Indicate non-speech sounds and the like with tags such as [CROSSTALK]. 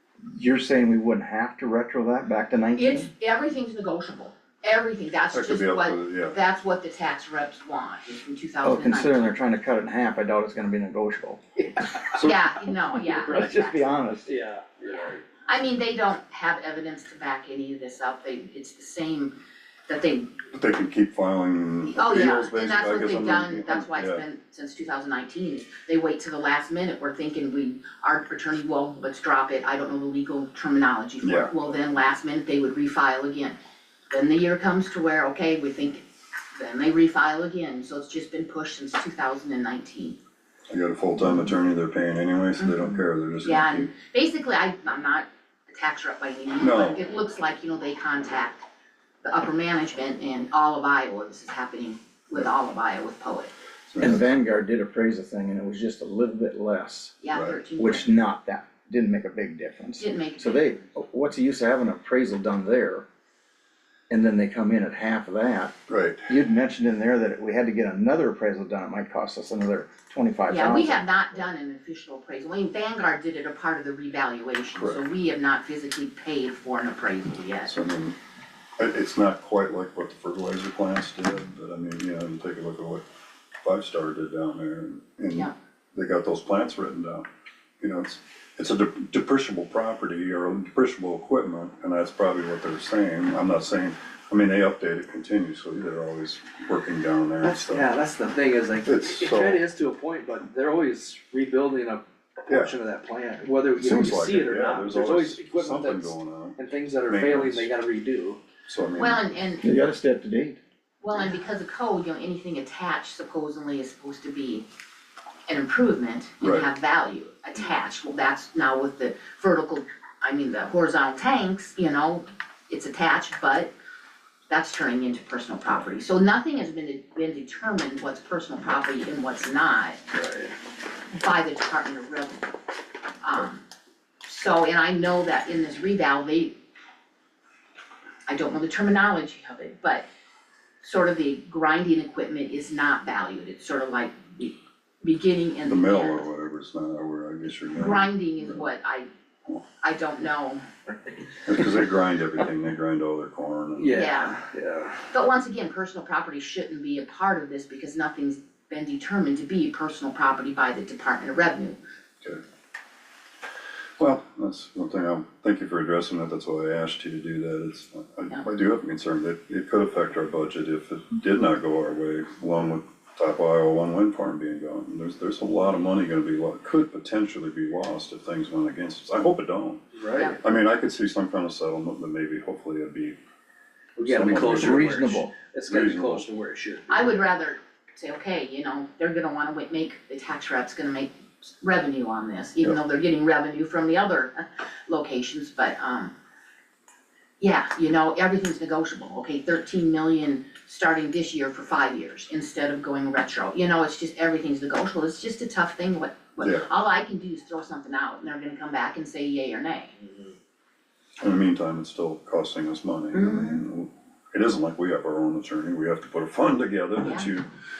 You're saying we wouldn't have to retro that back to It's, nineteen? everything's negotiable, everything, that's That just could be up what, to, yeah, that's what the tax reps want, is from two Oh, thousand and nineteen. considering they're trying to cut it in half, I doubt it's gonna be negotiable. So- Yeah, no, yeah. [LAUGHS] Let's just be honest. Yeah. I mean, they don't have evidence to back any of this up, they, it's the same, that they, but they can keep filing oh yeah, appeals and basically, that's I what guess they've I'm, done, that's why it's yeah, been since two thousand nineteen. They wait to the last minute, we're thinking we, our attorney, well, let's drop it, I don't know the legal terminology for Yeah. it, well, then last minute, they would refile again. Then the year comes to where, okay, we think, then they refile again, so it's just been pushed since two thousand and nineteen. they got a full-time attorney they're paying anyway, so they don't care, they're just Mm-hmm. Yeah, gonna and keep, basically, I, I'm not a tax rep by any means, No. but it looks like, you know, they contact the upper management and all of Iowa, this is happening with all of Iowa with Poet, And Vanguard did appraise the thing and it was just a little bit less, yeah, Right. thirteen. which not that, didn't make a big difference. Didn't make. So they, what's the use of having an appraisal done there? And then they come in at half of that. right, You'd mentioned in there that if we had to get another appraisal done, it might cost us another twenty-five thousand. Yeah, we have not done an official appraisal, I mean, Vanguard did it a part of the revaluation, so Correct. we have not physically paid for an appraisal yet. so I mean, it, it's not quite like what the fertilizer plants did, but I mean, you know, you take a look at what Five Star did down there, and, and Yeah. they got those plants written down. You know, it's, it's a dep- depreciable property or depreciable equipment, and that's probably what they're saying, I'm not saying, I mean, they update it continuously, they're always working down there and That's, stuff. yeah, that's the thing is like, it It's so- kinda is to a point, but they're always rebuilding a a Yeah. portion of that plant, whether you know, you Seems like see it it, or yeah, not, there's always always equipment something that's, going on, and things that are failing, Maintenance. they gotta redo. so I mean. Well, and, and You gotta stay up to date. Well, and because of code, you know, anything attached supposedly is supposed to be an improvement and Right. have value attached. Well, that's now with the vertical, I mean, the horizontal tanks, you know, it's attached, but that's turning into personal property. So nothing has been, been determined what's personal property and what's not by the Department of Revenue. Um, so, and I know that in this reval, they, I don't know the terminology of it, but sort of the grinding equipment is not valued, it's sort of like the beginning and The the mill end. or whatever, it's not, or I guess you're gonna, Grinding is what I, I don't know, because they grind everything, they grind all their corn and. Yeah, yeah. but once again, personal property shouldn't be a part of this because nothing's been determined to be personal property by the Department of Revenue. Well, that's one thing, um, thank you for addressing that, that's why I asked you to do that, it's, I, I do have a concern that it could affect our budget if it did not go our way, along with top Iowa one wind farm being gone, And there's, there's a lot of money gonna be, lo- could potentially be lost if things went against us, I hope it don't. Right, I mean, I could see some kind of settlement, but maybe hopefully it'd be, we gotta be Somewhat closer to where it should- Reasonable. It's gotta be Reasonable. close to where it should. be. I would rather say, okay, you know, they're gonna wanna wa- make, the tax rep's gonna make s- revenue on this, even though they're getting revenue from the other [LAUGHS] uh, locations, but, um, yeah, you know, everything's negotiable, okay, thirteen million starting this year for five years instead of going retro, you know, it's just, everything's negotiable, it's just a tough thing, what, what, Yeah. all I can do is throw something out and they're gonna come back and say yay or nay. in the meantime, it's still costing us money, I Mm-hmm. mean, it isn't like we have our own attorney, we have to put a fund together that Yeah. you